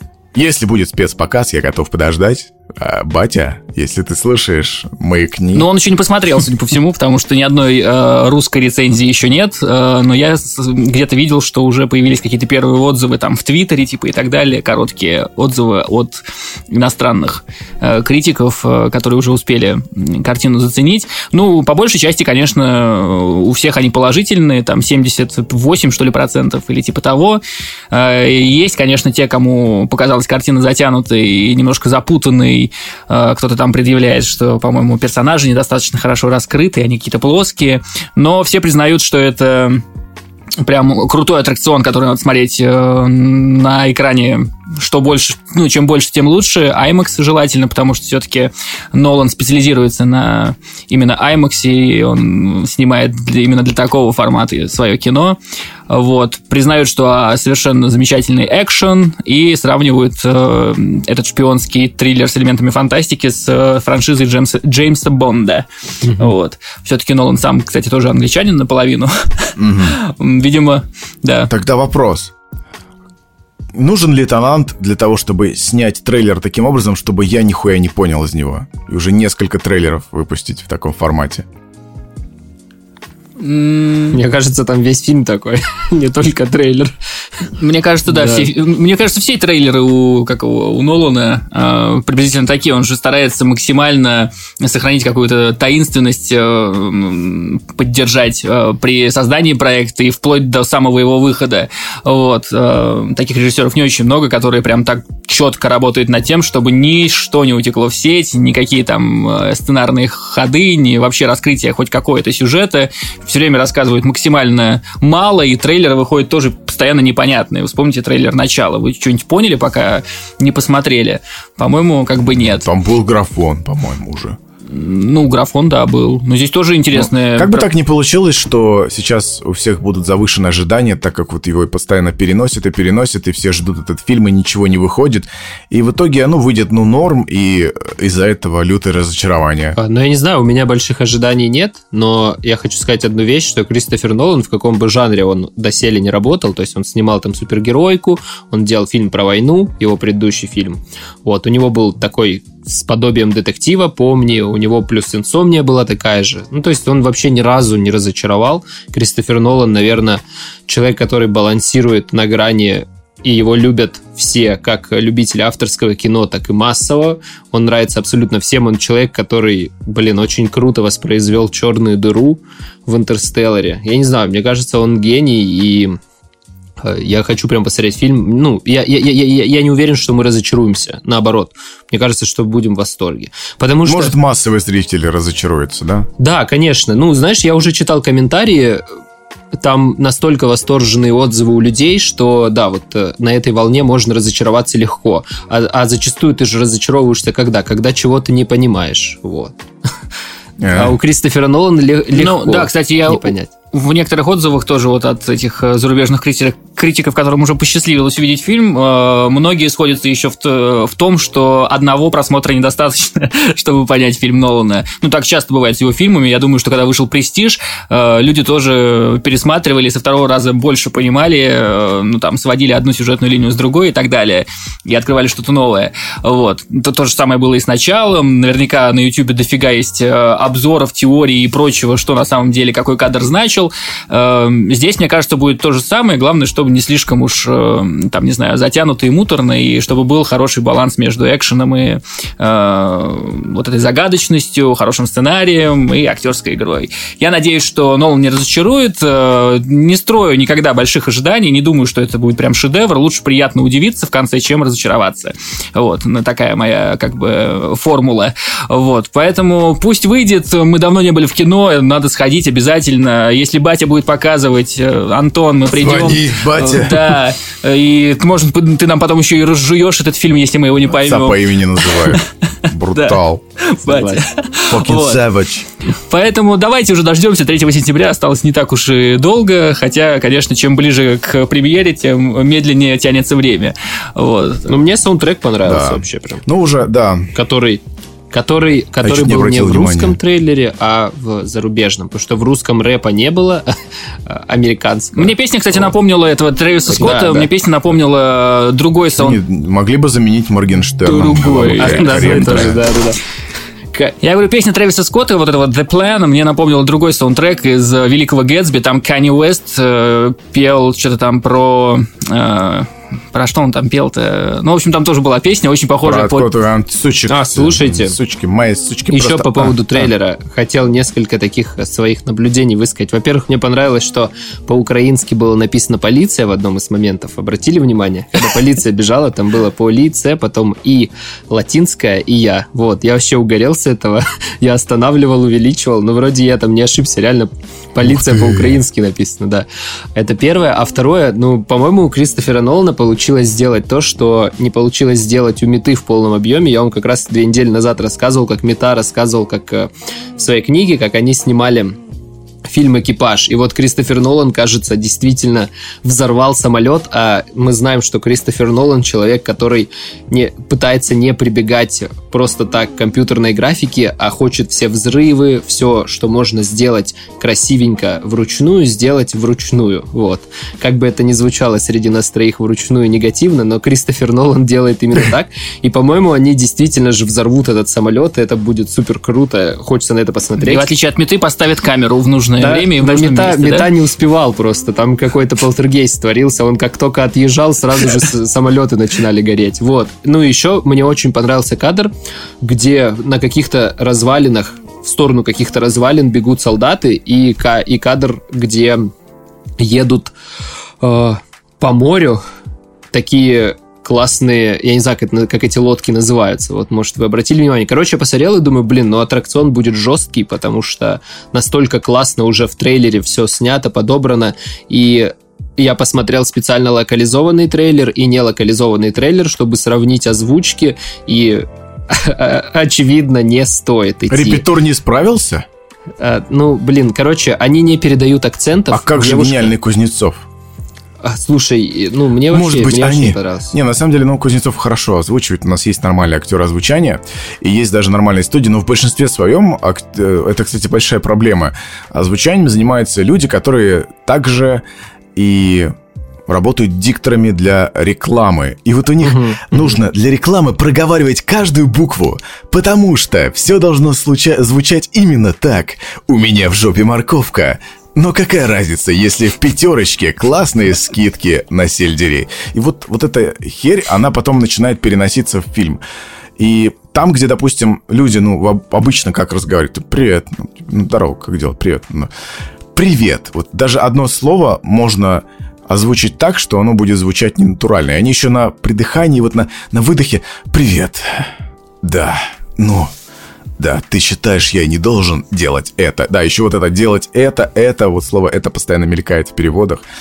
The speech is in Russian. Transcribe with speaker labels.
Speaker 1: Если будет спецпоказ, я готов подождать. А, батя, если ты слушаешь, маякни.
Speaker 2: Ну, он еще не посмотрел, судя по всему, потому что ни одной э, русской рецензии еще нет. Э, но я где-то видел, что уже появились какие-то первые отзывы там в Твиттере, типа и так далее, короткие отзывы от иностранных э, критиков, э, которые уже успели картину заценить. Ну, по большей части, конечно, у всех они положительные, там 78, что ли, процентов или типа того. Э, есть, конечно, те, кому показалась картина затянутой и немножко запутанной, э, кто-то там предъявляет, что, по-моему, персонажи недостаточно хорошо раскрыты, они какие-то плоские, но все признают, что это прям крутой аттракцион, который надо смотреть э, на экране что больше, ну, чем больше, тем лучше. IMAX желательно, потому что все-таки Нолан специализируется на именно IMAX, и он снимает для, именно для такого формата свое кино. Вот. Признают, что совершенно замечательный экшен, и сравнивают э, этот шпионский триллер с элементами фантастики с э, франшизой Джеймса, Джеймса Бонда. Mm-hmm. Вот. Все-таки Нолан сам, кстати, тоже англичанин наполовину. Mm-hmm. Видимо, да.
Speaker 1: Тогда вопрос. Нужен ли талант для того, чтобы снять трейлер таким образом, чтобы я нихуя не понял из него? И уже несколько трейлеров выпустить в таком формате.
Speaker 3: Мне кажется, там весь фильм такой, не только трейлер.
Speaker 2: Мне кажется, да, да. Все, мне кажется, все трейлеры у, как у, у Нолана э, приблизительно такие. Он же старается максимально сохранить какую-то таинственность, э, поддержать э, при создании проекта и вплоть до самого его выхода. Вот. Э, таких режиссеров не очень много, которые прям так четко работают над тем, чтобы ничто не утекло в сеть, никакие там э, сценарные ходы, ни вообще раскрытие хоть какого-то сюжета все время рассказывают максимально мало, и трейлеры выходят тоже постоянно непонятные. Вспомните трейлер начала. Вы что-нибудь поняли, пока не посмотрели? По-моему, как бы нет.
Speaker 1: Там был графон, по-моему, уже.
Speaker 2: Ну, графон, да, был. Но здесь тоже интересное...
Speaker 1: Ну, как бы так не получилось, что сейчас у всех будут завышены ожидания, так как вот его постоянно переносят и переносят, и все ждут этот фильм, и ничего не выходит. И в итоге оно выйдет, ну, норм, и из-за этого лютое разочарование.
Speaker 3: А, ну, я не знаю, у меня больших ожиданий нет, но я хочу сказать одну вещь, что Кристофер Нолан, в каком бы жанре он доселе не работал, то есть он снимал там супергеройку, он делал фильм про войну, его предыдущий фильм. Вот, у него был такой с подобием детектива, помни, у него плюс инсомния была такая же. Ну, то есть он вообще ни разу не разочаровал. Кристофер Нолан, наверное, человек, который балансирует на грани и его любят все, как любители авторского кино, так и массово. Он нравится абсолютно всем. Он человек, который, блин, очень круто воспроизвел черную дыру в Интерстелларе. Я не знаю, мне кажется, он гений, и я хочу прям посмотреть фильм. Ну, я, я, я, я, я не уверен, что мы разочаруемся. Наоборот. Мне кажется, что будем в восторге. Потому что...
Speaker 1: Может, массовые зрители разочаруются, да?
Speaker 3: Да, конечно. Ну, знаешь, я уже читал комментарии, там настолько восторженные отзывы у людей, что да, вот э, на этой волне можно разочароваться легко. А, а зачастую ты же разочаровываешься когда? Когда чего-то не понимаешь. Вот. А у Кристофера Нолана легко. Ну,
Speaker 2: да, кстати, я не понять в некоторых отзывах тоже вот от этих э, зарубежных критиков, критиков, которым уже посчастливилось увидеть фильм, э, многие сходятся еще в, в том, что одного просмотра недостаточно, чтобы понять фильм Нолана. Ну, так часто бывает с его фильмами. Я думаю, что когда вышел «Престиж», э, люди тоже пересматривали, со второго раза больше понимали, ну, там, сводили одну сюжетную линию с другой и так далее, и открывали что-то новое. Вот. То, то же самое было и с началом. Наверняка на YouTube дофига есть обзоров, теорий и прочего, что на самом деле какой кадр значил, начал. Здесь, мне кажется, будет то же самое. Главное, чтобы не слишком уж, там, не знаю, затянуто и муторно, и чтобы был хороший баланс между экшеном и вот этой загадочностью, хорошим сценарием и актерской игрой. Я надеюсь, что Нолан не разочарует. Не строю никогда больших ожиданий, не думаю, что это будет прям шедевр. Лучше приятно удивиться в конце, чем разочароваться. Вот, ну, такая моя, как бы, формула. Вот, поэтому пусть выйдет. Мы давно не были в кино, надо сходить обязательно. Если батя будет показывать, э, Антон, мы придем.
Speaker 1: Звони, батя.
Speaker 2: Да, и, может, ты нам потом еще и разжуешь этот фильм, если мы его не поймем. Отца
Speaker 1: по имени называю. Брутал.
Speaker 2: Батя.
Speaker 1: Fucking savage.
Speaker 2: Поэтому давайте уже дождемся 3 сентября. Осталось не так уж и долго. Хотя, конечно, чем ближе к премьере, тем медленнее тянется время. Вот.
Speaker 3: Ну, мне саундтрек понравился вообще прям.
Speaker 1: Ну, уже, да.
Speaker 3: Который который, который был не в русском внимания. трейлере, а в зарубежном. Потому что в русском рэпа не было, американского.
Speaker 2: Мне песня, кстати, напомнила этого Трэвиса Скотта. Да, Мне да. песня напомнила другой саунд.
Speaker 1: Могли бы заменить Моргенштерна.
Speaker 2: Другой. А, да, да, да, да. Я говорю, песня Трэвиса Скотта, вот это вот The Plan, мне напомнил другой саундтрек из Великого Гэтсби. Там Канни Уэст э, пел что-то там про... Э, про что он там пел-то? Ну, в общем, там тоже была песня, очень похожая.
Speaker 1: Про по... Там, сучек,
Speaker 3: а, слушайте.
Speaker 1: Сучки, мои сучки.
Speaker 3: Еще просто... по поводу а, трейлера. А. Хотел несколько таких своих наблюдений высказать. Во-первых, мне понравилось, что по-украински было написано «полиция» в одном из моментов. Обратили внимание? Когда полиция бежала, там было «полиция», потом «и» латинская, и «я». Вот, я вообще угорел с этого. Я останавливал, увеличивал, но вроде я там не ошибся. Реально полиция по-украински написано, да. Это первое. А второе, ну, по-моему, у Кристофера Нолана получилось сделать то, что не получилось сделать у Меты в полном объеме. Я вам как раз две недели назад рассказывал, как Мета рассказывал, как э, в своей книге, как они снимали фильм «Экипаж». И вот Кристофер Нолан, кажется, действительно взорвал самолет, а мы знаем, что Кристофер Нолан человек, который не, пытается не прибегать просто так к компьютерной графике, а хочет все взрывы, все, что можно сделать красивенько вручную, сделать вручную. Вот. Как бы это ни звучало среди нас троих вручную негативно, но Кристофер Нолан делает именно так. И, по-моему, они действительно же взорвут этот самолет, и это будет супер круто. Хочется на это посмотреть. И
Speaker 2: в отличие от меты поставят камеру в нужное нужное да, время и в да, нужном
Speaker 3: мета,
Speaker 2: месте,
Speaker 3: мета да? не успевал просто. Там какой-то полтергейст творился. Он как только отъезжал, сразу же самолеты начинали гореть. Вот. Ну, еще мне очень понравился кадр, где на каких-то развалинах в сторону каких-то развалин бегут солдаты, и, и кадр, где едут э, по морю такие классные, я не знаю, как, как эти лодки называются, вот, может, вы обратили внимание. Короче, я посмотрел и думаю, блин, ну аттракцион будет жесткий, потому что настолько классно уже в трейлере все снято, подобрано, и я посмотрел специально локализованный трейлер и не локализованный трейлер, чтобы сравнить озвучки, и очевидно, не стоит идти.
Speaker 1: Репетур не справился?
Speaker 3: А, ну, блин, короче, они не передают акцентов.
Speaker 1: А как же гениальный Кузнецов?
Speaker 3: А, слушай, ну мне вообще
Speaker 1: Может быть,
Speaker 3: мне
Speaker 1: они...
Speaker 3: понравилось.
Speaker 1: Не, на самом деле, ну, Кузнецов хорошо озвучивает. У нас есть нормальные актеры озвучания, и есть даже нормальные студии, но в большинстве своем, э, это, кстати, большая проблема. Озвучанием занимаются люди, которые также и работают дикторами для рекламы. И вот у них uh-huh. нужно для рекламы проговаривать каждую букву, потому что все должно случа- звучать именно так. У меня в жопе морковка. Но какая разница, если в пятерочке классные скидки на сельдерей? И вот, вот эта херь, она потом начинает переноситься в фильм. И там, где, допустим, люди, ну, обычно как разговаривают, привет, ну, ну здорово, как дела, привет. Ну, привет. Вот даже одно слово можно озвучить так, что оно будет звучать ненатурально. И они еще на придыхании, вот на, на выдохе, привет. Да, ну, да, ты считаешь, я не должен делать это. Да, еще вот это делать это, это, вот слово это постоянно мелькает в переводах.